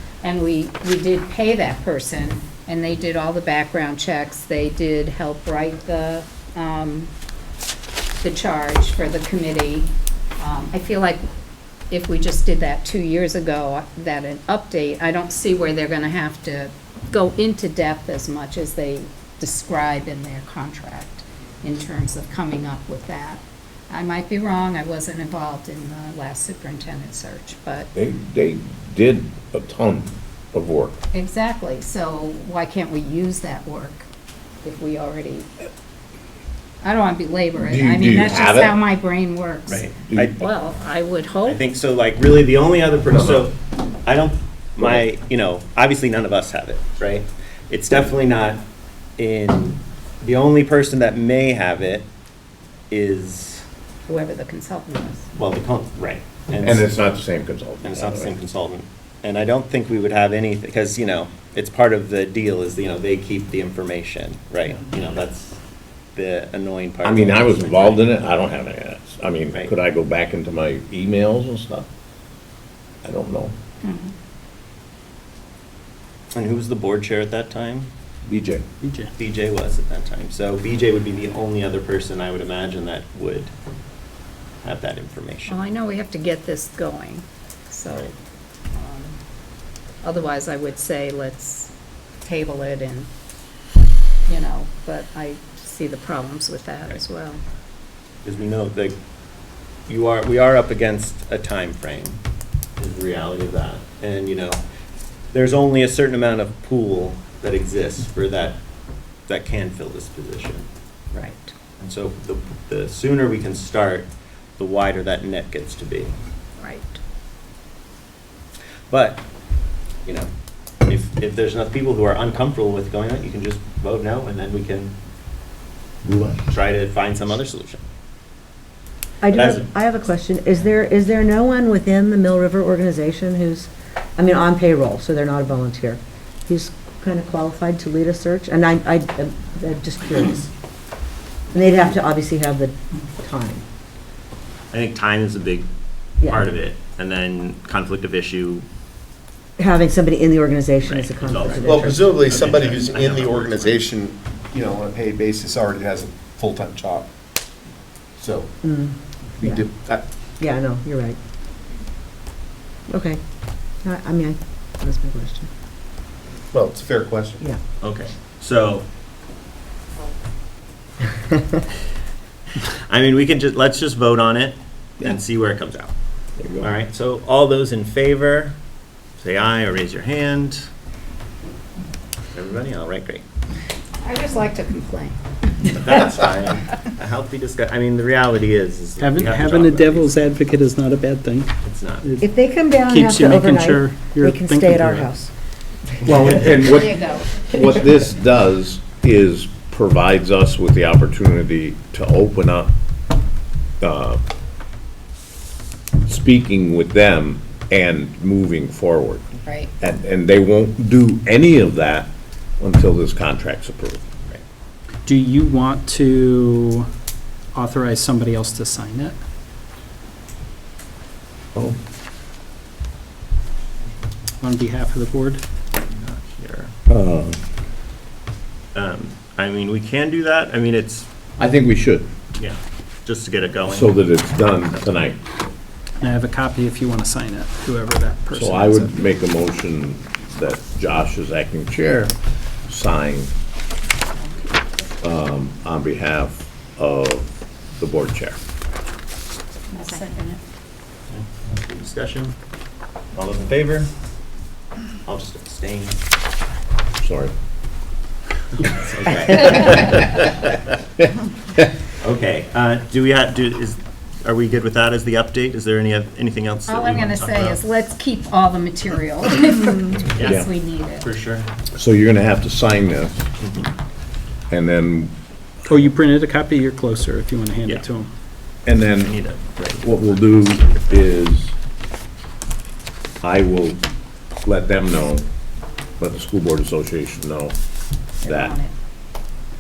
And we, we did pay that person, and they did all the background checks, they did help write the, um, the charge for the committee. Um, I feel like if we just did that two years ago, that an update, I don't see where they're gonna have to go into depth as much as they describe in their contract in terms of coming up with that. I might be wrong, I wasn't involved in the last superintendent search, but, They, they did a ton of work. exactly, so why can't we use that work if we already? I don't wanna belabor Do it, you- I do mean, you that's have just it? how my brain works. Right. Do- I, Well, I would hope. I think so, like, really, the only other person, so, I don't, my, you know, obviously none of us have it, right? It's definitely not in, the only person that may have it is, whoever the consultant was. well, the, con- right. And it's not the same consultant. And it's not the same consultant. And I don't think we would have any, because, you know, it's part of the deal is, you know, they keep the information, right? You know, that's the annoying part. I mean, I was involved in it, I don't have any of that. I mean, Right. could I go back into my emails and stuff? I don't know. Mm-hmm. And who was the board chair at that time? BJ, BJ was at that time. So BJ would be the only other person I would imagine that would have that Well, information. I know we have to get this going, so, Right. um, otherwise I would say let's table it and, you know, but I see the problems with that as well. Because we know that you are, we are up against a time frame. is the reality of that. And, you know, there's only a certain amount of pool that exists for that, that can fill this position. Right. And so the, the sooner we can start, the wider that net gets to be. Right. But, you know, if, if there's enough people who are uncomfortable with going out, you can just vote no, and then we can try to find some other solution. I do, That's- have- I have a question. Is there, is there no one within the Mill River organization who's, I mean, on payroll, so they're not a volunteer, who's kind of qualified to lead a search? And I, I, I'm just curious. And they'd have to obviously have the time. I think time is a big Yeah. part of it, and then conflict of issue. Having somebody in the organization is a Right, it's all conflict of right. Well, interest. presumably, Okay, somebody sure. who's I know in the how it works. organization, you know, on a paid basis already has a full-time job. So, Mm, we yeah. do, that- Yeah, I know, you're right. Okay. I, I mean, I- that's my question. well, it's a fair question. Yeah. Okay, so. I mean, we can just, let's just vote on it Yeah. and see where it comes out. there you All go. right, so all those in favor, say aye or raise your hand. Everybody, all right, great. I just like to complain. That's fine. A healthy discuss, I mean, the reality is, is. we have Having, to having a talk about devil's these. advocate is not a bad thing. It's not. It If they come down and have keeps you to making sure overnight, you're they can thinking stay at our through it. house. Well, and There you what, go. what this does is provides us with the opportunity to open up, uh, speaking with them and moving forward. Right. And, and they won't do any of that until this contract's approved. Do you want to authorize somebody else to sign it? Oh. On behalf of the board? Not here. Um, I mean, we can do that. I mean, it's, I think we should, yeah, just to get it going. so that it's done tonight. And I have a copy if you want to sign it, whoever that person is. So I would make a motion that Josh as acting chair sign um, on behalf of the board chair. I'll second it. Discussion. All those in favor? I'll just abstain. Sorry. Okay, uh, do we have, do, is, are we good with that as the update? Is there any, oth- anything else? that All we I'm wanna gonna talk say about? Mm-hmm. is let's keep all the material in case we need it. For sure. So you're going to have to sign this, and then, Or Oh, you printed a copy, you're closer if you want to hand Yeah. it to them. and then Need it, right. what we'll do is, I will let them know, let the school board association know They that want it.